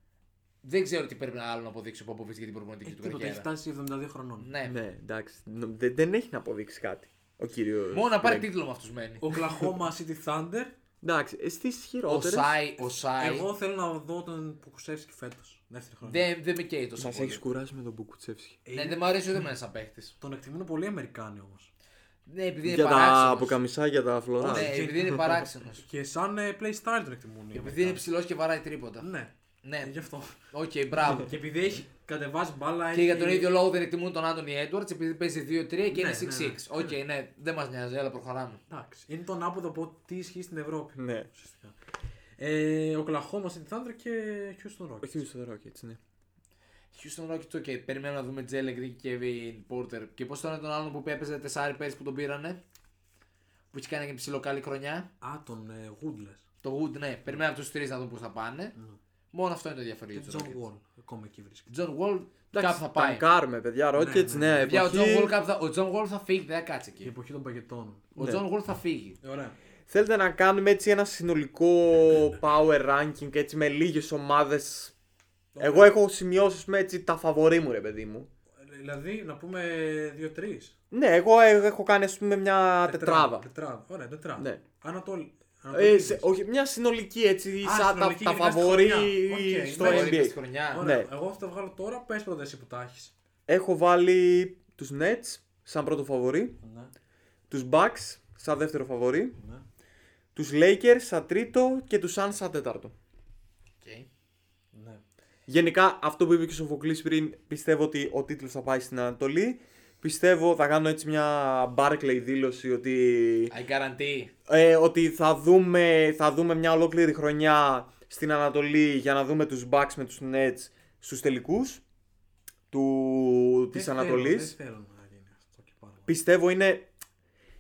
δεν ξέρω τι πρέπει να άλλο να αποδείξει ο Πόποβιτ για την προπονητική Ε, του τίποτα, έχει καριέρα. φτάσει 72 χρονών. Ναι. Ναι, εντάξει. νο- δε- Δεν έχει να αποδείξει κάτι. ο κύριο. Μόνο να πάρει τίτλο με αυτού μένει. Ναι. Ο Κλαχώμα City Thunder. Εντάξει, ε, στι Ο χειρότερε. Σάι, ο Σάι. Εγώ θέλω να δω τον Πουκουσεύσκι φέτο. Δεύτερη χρονιά. Δεν δεν με καίει τόσο Μα πολύ. έχει κουράσει με τον Μπουκουτσεύσκι. Ε, Ναι, δεν μου αρέσει ούτε εμένα σαν παίχτη. Τον εκτιμούν πολύ Αμερικάνοι όμω. Ναι, επειδή είναι Για τα παράξενο. αποκαμισάκια, τα φλωρά. Ναι, επειδή είναι παράξενο. Και σαν ε, playstyle τον εκτιμούν. οι Επειδή είναι Αμερικάνοι. ψηλό και βαράει τρίποτα. Ναι, Ναι, γι' αυτό. οκ, μπράβο. Και επειδή έχει κατεβάσει μπάλα. Και έχει- για τον ίδιο λόγο δεν εκτιμούν τον Άντωνι Έντουαρτ επειδή παίζει 2-3 και Ναι, είναι ναι, 6-6. ναι. Οκ, ναι, δεν μα νοιάζει, αλλά προχωράμε. Εντάξει, είναι το ανάποδο από τι ισχύει στην Ευρώπη. Ναι. ουσιαστικά. Ε, ο Κλαχώμα City Thunder και Houston Rockets. Όχι στο Rockets, ναι. Houston Rockets, ok, περιμένουμε να δούμε Τζέλε Γκρίκ και Kevin Porter. Και πώ ήταν τον άλλον που έπαιζε 4 πέρσι που τον πήρανε. Που είχε κάνει και ψηλό καλή χρονιά. Α, τον ε, Woodless. Το Wood, ναι, περιμένουμε από του τρει να δουν πού θα πάνε. Μόνο αυτό είναι το ενδιαφέρον Και για του John Rockets. Wall. Ακόμα εκεί βρίσκεται. John Wall κάπου θα πάει. Ταγκάρουμε, παιδιά. Rockets, ναι, ναι, Παιδιά, ο John Wall, εποχή. κάπου θα... ο John Wall θα φύγει, δεν θα κάτσει Η εκεί. εποχή των παγετών. Ο John Wall θα φύγει. Ωραία. Θέλετε να κάνουμε έτσι ένα συνολικό power ranking έτσι με λίγε ομάδε. Εγώ έχω σημειώσει ας πούμε, έτσι τα φαβορή μου, ρε παιδί μου. Δηλαδή, να πούμε 2-3. Ναι, εγώ ε, έχω κάνει ας πούμε μια Τετράδα. τετράδα. Τετράδα. Ωραία, τετράδα. Ναι. Ανατολ... Ε, σε- όχι, μια συνολική έτσι, Α, σαν τα, συνολική τα γενικά στη φαβορή χρονιά. Οκ, στο ναι. Μπορεί NBA. στη χρονιά. Ωραία. ναι. Εγώ θα το βγάλω τώρα. Πε πρώτα εσύ που τα έχει. Έχω βάλει τους Nets σαν πρώτο φαβορή, Ναι. τους Bucks σαν δεύτερο φαβορή, Ναι. τους Lakers σαν τρίτο και τους Suns σαν τέταρτο. Οκ. ναι. Γενικά, αυτό που είπε και ο Σοφοκλής πριν, πιστεύω ότι ο τίτλος θα πάει στην Ανατολή. Πιστεύω, θα κάνω έτσι μια Barclay δήλωση ότι, I guarantee. ε, ότι θα, δούμε, θα δούμε μια ολόκληρη χρονιά στην Ανατολή για να δούμε τους Bucks με τους Nets στους τελικούς του, της Δεν θέλω, Ανατολής. Δεν θέλω να γίνει αυτό και πάρα πολύ. Πιστεύω είναι...